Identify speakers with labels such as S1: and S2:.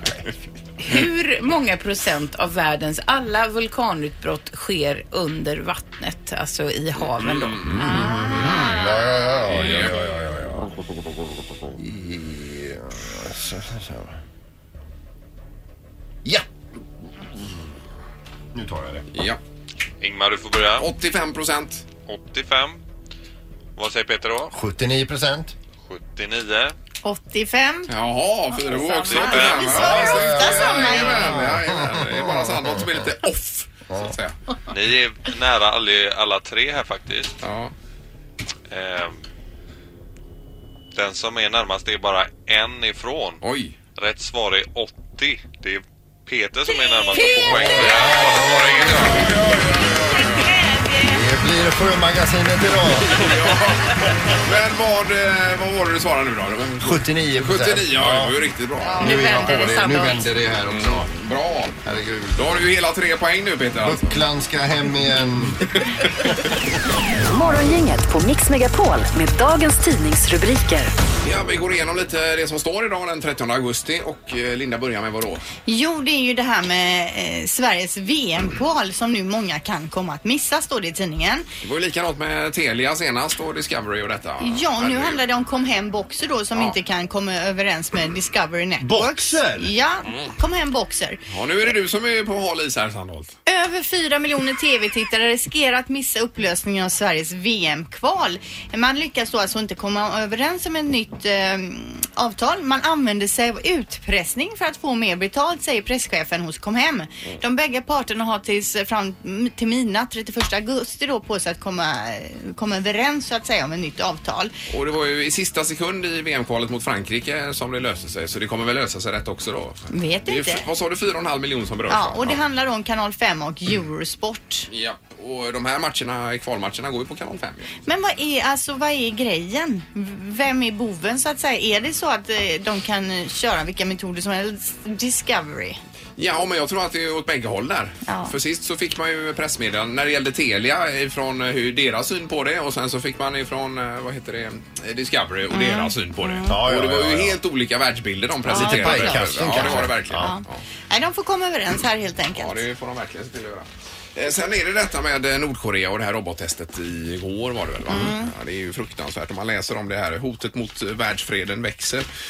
S1: Hur många procent av världens alla vulkanutbrott sker under vattnet? Alltså i haven då.
S2: Mm.
S3: Ja, ja, ja, ja, ja, ja, ja, ja. Ja, så, så, så. Ja. Nu tar jag det.
S2: Ja.
S4: Ingmar, du får börja.
S2: 85 procent.
S4: 85. Vad säger Peter då?
S3: 79 procent.
S4: 79.
S5: 85.
S2: Jaha, för det var också
S5: Samma.
S2: 85.
S5: Vi
S2: Ja,
S5: svarar ofta samma.
S2: jajamän, jajamän. Det är bara Sandholt som är lite off, så att säga.
S4: Ni är nära alla, alla tre här faktiskt.
S2: Ja.
S4: Ehm, den som är närmast är bara en ifrån.
S2: Oj.
S4: Rätt svar är 80. Det är Peter som är närmast och får poäng. för det här. Vad var det igen?
S3: Det blir Sjömagasinet idag.
S2: Men vad, eh, vad var det du svarade nu då? Det var
S3: 79 procent.
S2: 79, ja, det var ju riktigt bra.
S1: Nu
S3: Nu är jag på
S1: vänder det
S3: det. Nu
S1: Sandholt.
S3: vänder det här också.
S2: Bra.
S3: Herregud.
S2: Då har du ju hela tre poäng nu Peter. Alltså.
S3: Bucklan ska hem igen.
S6: Morgongänget på Mix Megapol med dagens tidningsrubriker.
S2: Ja, vi går igenom lite det som står idag den 30 augusti och eh, Linda börjar med vad då?
S5: Jo, det är ju det här med eh, Sveriges VM-kval som nu många kan komma att missa, står det i tidningen.
S2: Det var ju likadant med Telia senast och Discovery och detta.
S5: Ja, nu
S2: Herregud.
S5: handlar det om Kom Hem Boxer då som
S2: Ja.
S5: inte kan komma överens med Discovery Networks.
S7: Boxer?
S5: Ja, Kom Hem Boxer.
S2: Ja, nu är det du som är på hal is här Sandholt.
S5: Över 4 miljoner TV-tittare riskerar att missa upplösningen av Sveriges VM-kval. Man lyckas då alltså inte komma överens om ett nytt eh, avtal. Man använder sig av utpressning för att få mer betalt, säger presschefen hos Comhem. De bägge parterna har tills fram till midnatt, 31 augusti då, på sig att komma, komma överens så att säga om ett nytt avtal.
S2: Och det var ju i sista sekund i VM-kvalet mot Frankrike som det löste sig så det kommer väl lösa sig rätt också då.
S5: Vet
S2: Det är ju
S5: inte.
S2: f- Vad sa du, 4,5 miljoner som berörs?
S5: Ja,
S2: va?
S5: och det handlar om Kanal 5 och
S2: Mm.
S5: Eurosport.
S2: Ja, och de här matcherna, kvalmatcherna, går ju på kanal 5. ju.
S5: Men vad är, alltså, vad är grejen? V- Vem är boven så att säga? Är det så att eh, de kan eh, köra vilka metoder som helst? Discovery.
S2: Ja, men jag tror att det är åt bägge håll där.
S5: Ja.
S2: För sist så fick man ju pressmeddelanden när det gällde Telia ifrån eh, hur deras syn på det och sen så fick man ifrån, eh, vad heter det, eh, Discovery och deras syn på det.
S3: Ja, ja,
S2: och det var ju
S3: ja, ja.
S2: helt olika världsbilder de
S5: det var
S2: presenterade.
S5: det.
S2: ja, det var det verkligen.
S5: Ja.
S2: Ja.
S5: Nej, de får komma överens här helt enkelt.
S2: Ja, det får de verkligen se till att göra. Eh, Sen är det detta med eh, Nordkorea och det här robottestet igår var det väl? Va? Ja, det är ju fruktansvärt. Om man läser om det här. Hotet mot eh, världsfreden växer.